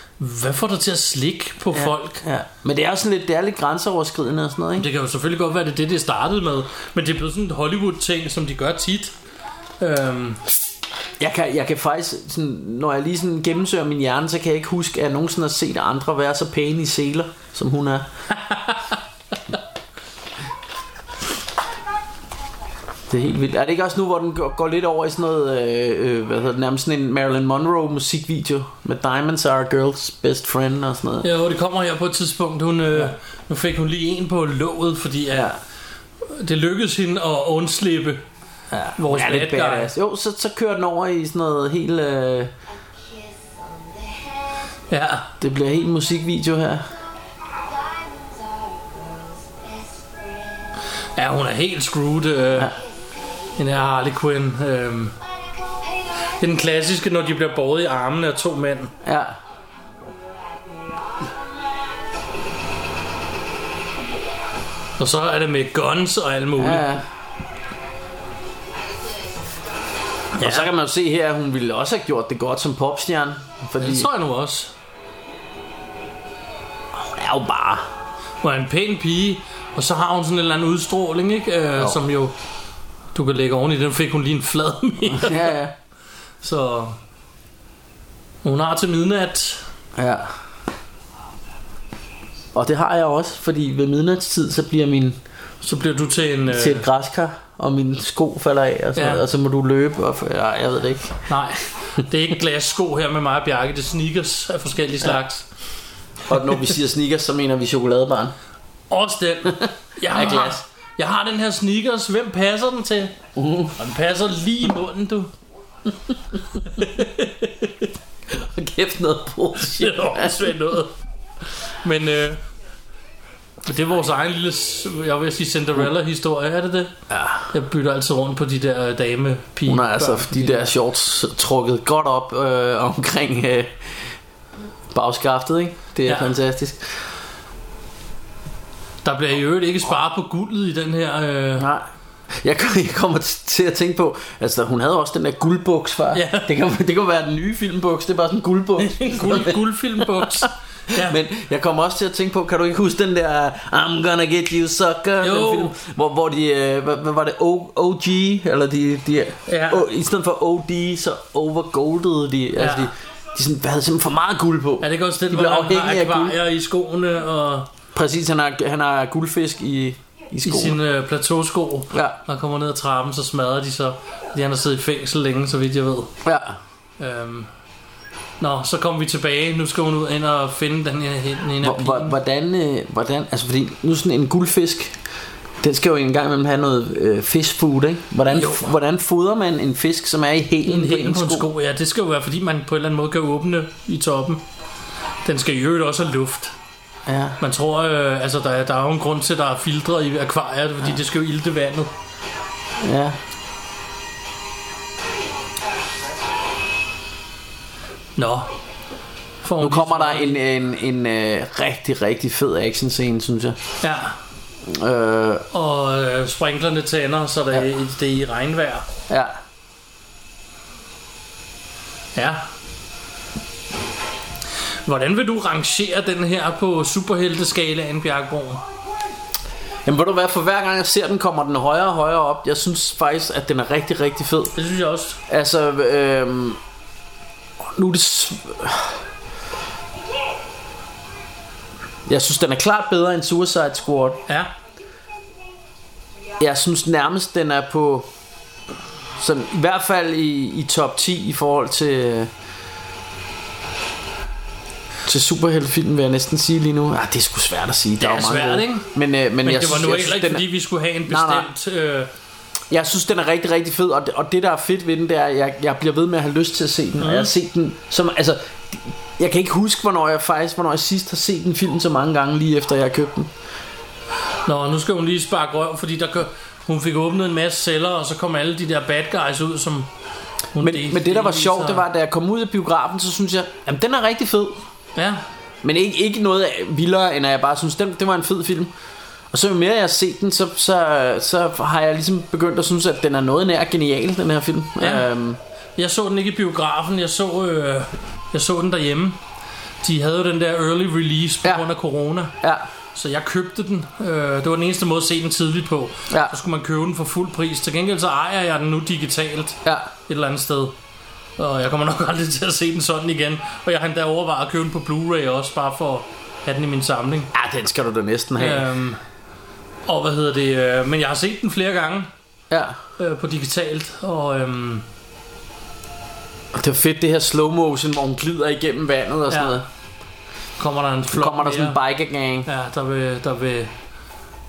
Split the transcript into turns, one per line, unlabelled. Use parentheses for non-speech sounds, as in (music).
hvad får dig til at slikke på ja. folk?
Ja. Men det er også sådan lidt, det er lidt grænseoverskridende og sådan noget, ikke?
Det kan jo selvfølgelig godt være, det er det, det startede med, men det er blevet sådan en Hollywood-ting, som de gør tit. Øhm,
Jeg kan, jeg kan faktisk, sådan, når jeg lige sådan gennemsøger min hjerne, så kan jeg ikke huske, at jeg nogensinde har set andre være så pæne i seler, som
(laughs)
hun er. Det er helt vildt. Er det ikke også nu, hvor den går, går lidt over i sådan noget, øh, øh, hvad hedder det, nærmest sådan en Marilyn Monroe musikvideo med Diamonds are a girl's best friend og sådan noget?
ja, jo, det kommer her på et tidspunkt. Hun, øh, Nu fik hun lige en på låget, fordi ja.
Ja.
det lykkedes hende at undslippe
ja.
vores
Hun er lidt
bad guy.
badass. Jo, så, så kører den over i sådan noget helt, øh,
Kiss on the head,
Ja,
det bliver helt musikvideo her.
diamonds are a girl's best friend.
ja hun er helt screwed. Øh, ja. Den her Harley Quinn. Øh, det er den klassiske, når de bliver båret i armene af to mænd.
Ja.
Og så er det med guns og alt muligt.
Ja,
Ja.
ja. Og så kan man jo se her, at hun ville også have gjort det godt som popstjerne. Fordi
Det tror jeg nu også.
hun er jo bare...
Hun er en pæn pige, og så har hun sådan en eller anden udstråling, ikke? Øh, som jo... Du kan lægge oven i den, fik hun lige en flad (laughs) mere.
Ja, ja.
Så... Hun har til midnat.
ja. Og det har jeg også, fordi ved midnatstid, så bliver min
Så bliver du til en... Øh,
til et græskar, og mine sko falder af, og, sådan
Ja.
noget, og så må du løbe, og ja, jeg ved det ikke.
nej, det er ikke glassko her med mig og Bjarke. Det er sneakers af forskellige slags.
Og når vi siger sneakers, så mener vi chokoladebarn.
Også den. Jeg har,
Af glas.
Jeg har den her sneakers. Hvem passer den til? Uh. Og den passer lige i munden, du.
Og kæft noget (laughs) bullshit.
Det er åndssvagt noget. Altså. Men øh, det er vores egen lille, s- jeg vil sige Cinderella-historie, er det det?
Ja.
Jeg bytter altid rundt på de der øh, dame pige
Hun har altså de der shorts trukket godt op øh, omkring øh, bagskaftet, ikke? Det er
Ja.
ja. fantastisk.
Der bliver i øvrigt ikke sparet på guldet i den her...
(laughs)
Øh,
Nej. Jeg, kom- jeg kommer t- til at tænke på, altså hun havde også den der guldbuks før.
Ja.
Det, kan, det kan være den nye filmbuks, det er bare sådan en
(laughs)
guldbuks.
guld, guldfilmbuks. Ja.
Men jeg kommer også til at tænke på, kan du ikke huske den der I'm gonna get you sucker
Jo.
den film, hvor, hvor de, øh, hvad, hvad var det, O- OG, eller de, de
Ja.
o, i stedet for OD, så overgoldede de, ja. altså
Ja.
de, de sådan, havde simpelthen for meget guld på.
er det ikke også den,
de
hvor
blev
han har
afhængige af guld.
akvarier i skoene og
Præcis, han har, han har guldfisk i, i
i
skoene.
sine øh, plateausko.
Ja.
Når han kommer ned ad trappen, så smadrer de så, fordi han har siddet i fængsel længe, så vidt jeg ved.
Ja.
Øhm. Nå, så kommer vi tilbage. Nu skal hun ud ind og finde den her hende, hende af
Hvor- hvor-
pigen.
Hvordan, øh, hvordan, altså fordi nu sådan en guldfisk, den skal jo en gang imellem have noget øh, fish food, ikke? Hvordan,
Jo.
hvordan fodrer man en fisk, som er i hælen
En
på en
hælen på en
sko?
sko. Ja, det skal jo være, fordi man på en eller anden måde kan åbne i toppen. Den skal i øvrigt også have luft.
Ja.
Man tror, øh, altså der, er- der er jo en grund til, at der er filtre i akvariet, fordi ja. det skal jo ilte vandet.
Ja.
Nå. Får hun
Nu
lige
kommer der
svaret.
en, en, en øh, rigtig, rigtig fed action scene, synes jeg.
Ja,
Øh,
og øh, sprinklerne tænder, så det, ja. det er i regnvejr.
ja.
Ja. Hvordan vil du rangere den her på superhelteskalaen, Bjergborg?
Jamen ved du hvad, for hver gang jeg ser den, kommer den højere og højere op. Jeg synes faktisk, at den er rigtig, rigtig fed.
Det synes jeg også.
Altså, øh, nu er det... s- Jeg synes, den er klart bedre end Suicide Squad.
Ja.
Jeg synes nærmest, den er på... Sådan, I hvert fald i, i top 10 i forhold til... øh, Til superheltefilmen vil jeg næsten sige lige nu. Ah, det er sgu svært at sige. Der
Det er
jo mange
svært,
gode.
ikke?
Men, øh, men,
Men
jeg
det var
synes,
nu
jeg,
ikke
synes,
rigtigt,
den
fordi
er,
vi skulle have en
Nej, nej.
bestemt... Øh,
jeg synes, den er rigtig, rigtig fed. Og det, og det, der er fedt ved den, det er, at jeg, jeg bliver ved med at have lyst til at se den. Mm. Og jeg har set den som... Altså, jeg kan ikke huske, hvornår jeg faktisk, hvornår jeg sidst har set den film så mange gange, lige efter jeg har købt den.
Nå, nu skal hun lige sparke røv, fordi der, kø- hun fik åbnet en masse celler, og så kom alle de der bad guys ud, som hun
Men,
delte-
men det, der var
delvis
sjovt,
har-
det var, da jeg kom ud af biografen, så synes jeg, jamen den er rigtig fed.
Ja,
Men ikke, ikke noget vildere, end at jeg bare synes, den, det var en fed film. Og så jo mere jeg har set den, så, så, så har jeg ligesom begyndt at synes, at den er noget nær genial, den her film.
Ja.
Øhm,
jeg så den ikke i biografen, jeg så, øh, jeg så den derhjemme. De havde jo den der early release på ja.
Ja.
grund af corona,
ja.
så jeg købte den. Øh, det var den eneste måde at se den tidligt på.
Ja.
Så skulle man købe den for fuld pris. Til gengæld så ejer jeg den nu digitalt.
Ja.
et eller andet sted. Og jeg kommer nok (laughs) aldrig til at se den sådan igen. Og jeg har endda overvejet at købe den på Blu-ray også, bare for at have den i min samling.
ja, den skal du da næsten have.
Ja. Øhm, og hvad hedder det? Øh, men jeg har set den flere gange
Ja.
øh, på digitalt. Og øhm,
Og det er fedt, det her slow motion, hvor hun glider igennem vandet og sådan
Ja.
ja. noget.
kommer der en flok
Kommer der sådan en
mere.
biker gang.
Ja, der vil, der vil,